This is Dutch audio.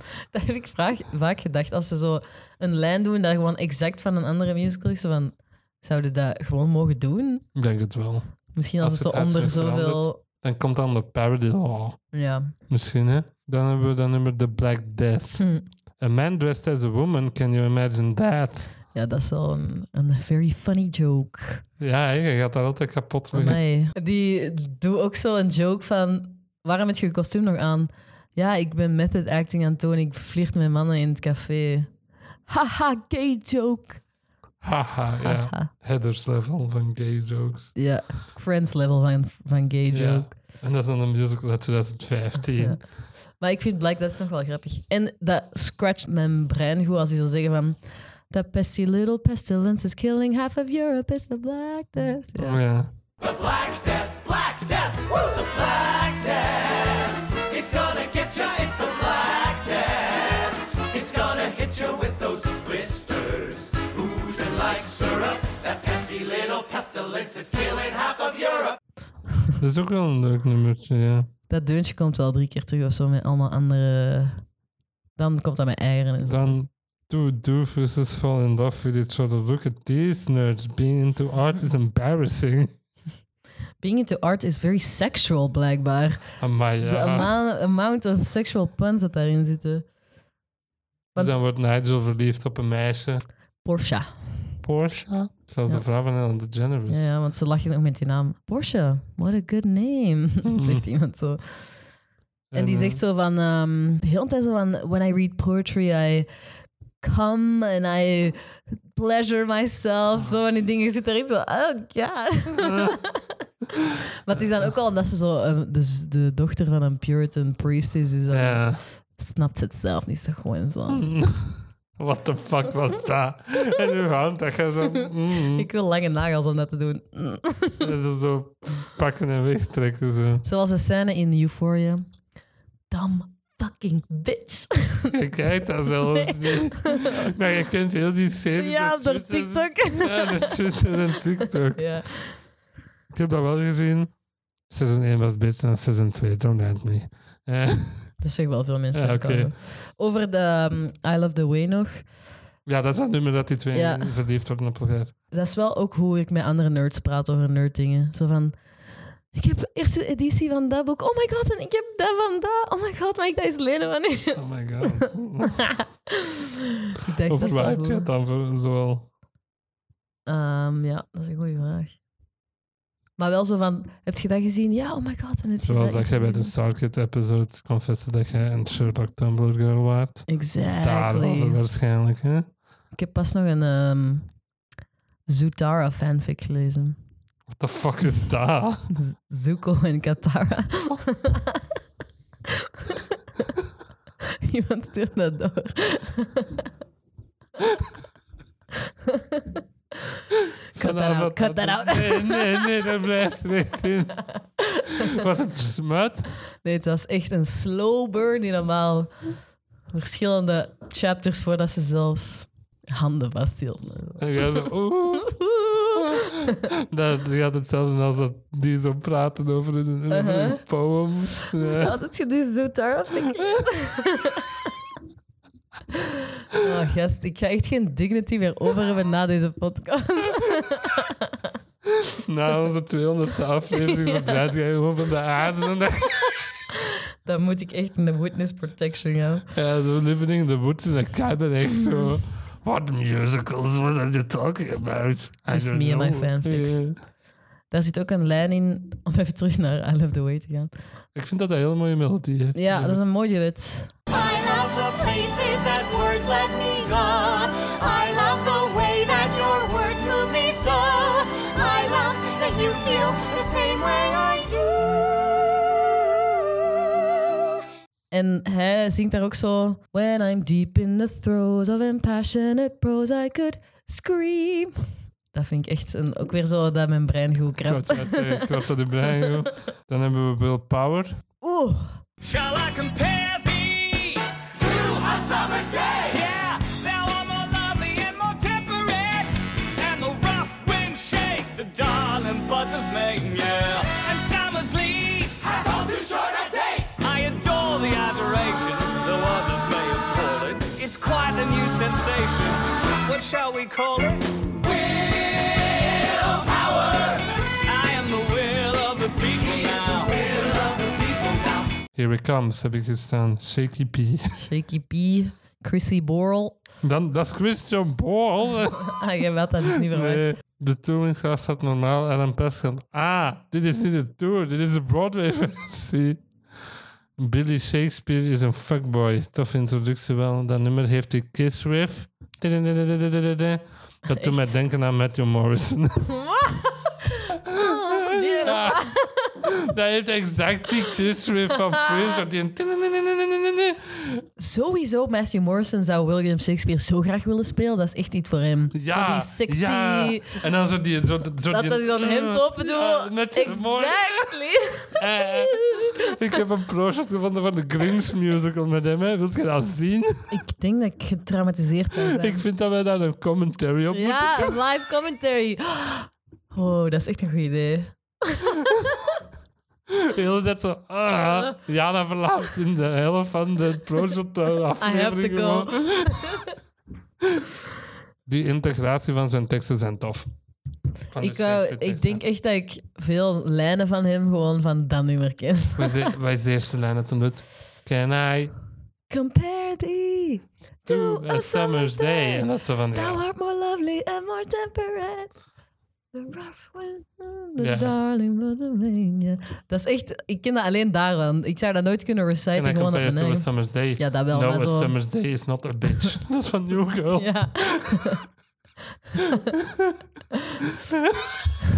Dat heb ik vraag, vaak gedacht. Als ze zo een lijn doen dat gewoon exact van een andere musical is. zo Van, zouden dat gewoon mogen doen? Ik denk het wel. Misschien als, Als het het zo onder uitzicht zoveel... Dan komt dan de Parody Law. Ja. Misschien, hè? Dan hebben we dan nummer The Black Death. Hm. A man dressed as a woman, can you imagine that? ja, dat is wel een, een very funny joke. Ja, hè, je gaat daar altijd kapot mee. Amai. Die doet ook zo een joke van... Waarom heb je je kostuum nog aan? Ja, ik ben method acting aan het doen. Ik flirt met mannen in het café. Haha, gay joke. Haha, ja. Haha. Headers level van gay jokes. Ja, friends level van, van gay Ja. joke. En dat is dan een musical uit 2015. Ja. Maar ik vind Black Death nog wel grappig. En dat scratcht mijn brein goed als hij zou zeggen van... That pesty little pestilence is killing half of Europe. It's the Black Death. Ja. Oh, ja. The Black Death, Black Death, woo! The Black Death. It's gonna get ya, it's the Black Death. It's gonna hit ya with those blisters, oozing like syrup. That pesky little pestilence is killing half of Europe. Dat is ook wel een leuk nummertje, ja. Dat deuntje komt wel drie keer terug of zo met allemaal andere... Dan komt dat met eieren en zo. Dan two doofuses fall in love with each other. Look at these nerds. Being into art is embarrassing. Being into art is very sexual, blijkbaar. Amai, ja. De ama- amount of sexual puns dat daarin zitten. Dus dan wordt Nigel verliefd op een meisje. Porsche. Porsche? Zoals de vrouw van Ellen DeGeneres. Ja, ja, want ze lachen ook met die naam. Porsche, what a good name. zegt iemand zo. En Hmm. die eh, zegt zo van... ehm de hele tijd zo van... When I read poetry, I come and I pleasure myself. Zo Ah. van die dingen. Je zit er echt zo, oh god. maar het is dan ook al omdat ze zo eh, dus de dochter van een Puritan priest is. Dus dan Ja. Hmm. snapt ze het zelf niet zo gewoon zo. What the fuck was dat? En uw hand, dat gaat zo... mm, Ik wil lange nagels om dat te doen. Mm. en dan zo pakken en wegtrekken. Zo. Zoals de scène in Euphoria. Dumb fucking bitch. Je kijkt dat zelfs niet. Maar je kent heel die serie. ja, dat door Twitter- TikTok. Ja, dat Twitter en TikTok. ja. Ik heb dat wel gezien. Seizoen 1 was beter dan seizoen 2, don't hate me. Eh, Dat zeggen wel veel mensen. Ja, in de oké. comments. Over de ehm, I Love the Way nog. ja, dat is dat nummer dat die twee Ja. verliefd worden op elkaar. Dat is wel ook hoe ik met andere nerds praat over nerddingen. Zo van... Ik heb de eerste editie van dat boek. Oh my god, en ik heb dat van dat. Oh my god, maar ik dat is lenen van u. Oh my god. ik dacht, dat Over is wat wel heb je goed. het dan voor zoal? Ehm, ja, dat is een goede vraag. Maar wel zo van... Heb je dat gezien? Ja, oh my god. En heb je Zoals dat jij bij de gezien? Starkid-episode confessed dat jij een Sherlock Tumblr girl waart. Daarover Exactly. waarschijnlijk, hè? Ik heb pas nog een ehm Zutara fanfic gelezen. What the fuck is dat? Z- Zuko en Katara. Iemand stuurt dat door. Cut that out, cut that out. Nee, nee, nee, dat blijft er echt in. Was het smut? Nee, het was echt een slow burn die normaal verschillende chapters voordat ze zelfs handen vasthielden. En jij zo, oeh. Dat die had hetzelfde als dat die zo praten over hun, over hun Uh-huh. poems. Ja. Altijd je die Zutara vind Oh, gast, ik ga echt geen dignity meer over hebben na deze podcast. Na onze 200ste aflevering verdwijnt jij gewoon van de aarde. Omdat Dan moet ik echt in de witness protection gaan. Ja, zo Living in the Woods in a cabin, echt zo. What musicals, what are you talking about? I Just don't me and my know. fanfics. Ja. Daar zit ook een lijn in, om even terug naar I Love The Way te gaan. Ik vind dat een hele mooie melodie heeft. Ja, dat is een mooi duet. I love the places that words let me go. I love the way that your words move me so. I love that you feel the same way I do. En hij zingt daar ook zo... When I'm deep in the throes of impassionate prose, I could scream. Dat vind ik echt een, ook weer zo dat mijn brein goed Klopt, krabt. ja, eh, klopt dat in brein, joh. Dan hebben we Will Power. Oeh, Shall I compare thee? To a summer's day. Yeah, thou art more lovely and more temperate. And the rough winds shake the darling buds of May, yeah. And summer's leaves, I fall too short a date. I adore the adoration, though others may have called it. It's quite the new sensation. What shall we call it? I am the will of the people now. Here we comes, heb ik gestaan. Shaky P. Shaky P, Chrissy Borrell. Dan, dat is Christian Ball. Ah, jij had dat dus niet verwacht. Nee, de touringcast had normaal Alan Pescant. Ah, dit is niet de tour, dit is de Broadway-versie. Billy Shakespeare is een fuckboy. Toffe introductie wel. Dat nummer heeft die Kiss Riff. Dat doet mij Echt? denken aan Matthew Morrison. Die nog- Ja. Dat heeft exact die Kiss Riff van Prince. dat die een- Sowieso, Matthew Morrison zou William Shakespeare zo graag willen spelen. Dat is echt niet voor hem. zo die sexy... ja. En dan zo die... Zo, zo Dat die, dat hij zo'n hemd open doet. Ja, met je morgen. exactly. Eh, ik heb een pro-shot gevonden van de Grinch musical met hem. Hè. Wilt je dat zien? ik denk dat ik getraumatiseerd zou zijn. Ik vind dat wij daar een commentary op moeten. ja, een live commentary. Oh, dat is echt een goed idee. Heel dat zo. Ah, Jana verlaat in de helft van de pro-shot eh, I aflevering. have to go. gewoon. Die integratie van zijn teksten zijn tof. Van de Ik, wou- ik Shakespeare-teksten. denk echt dat ik veel lijnen van hem gewoon van dat nummer ken. Wat is de- wat is de eerste lijn dat hem doet? Can I Compare thee do a summer's day? En dat is zo van. Thou Ja. art more lovely and more temperate. The rough wind, the Ja. darling Pennsylvania. Dat is echt... Ik ken dat alleen daarvan. Ik zou dat nooit kunnen Can I reciten. Gewoon op compare mijn it to a eigen- summer's day? Ja, dat wel. No, maar a zo... summer's day is not a bitch. dat is van New Girl. Ja.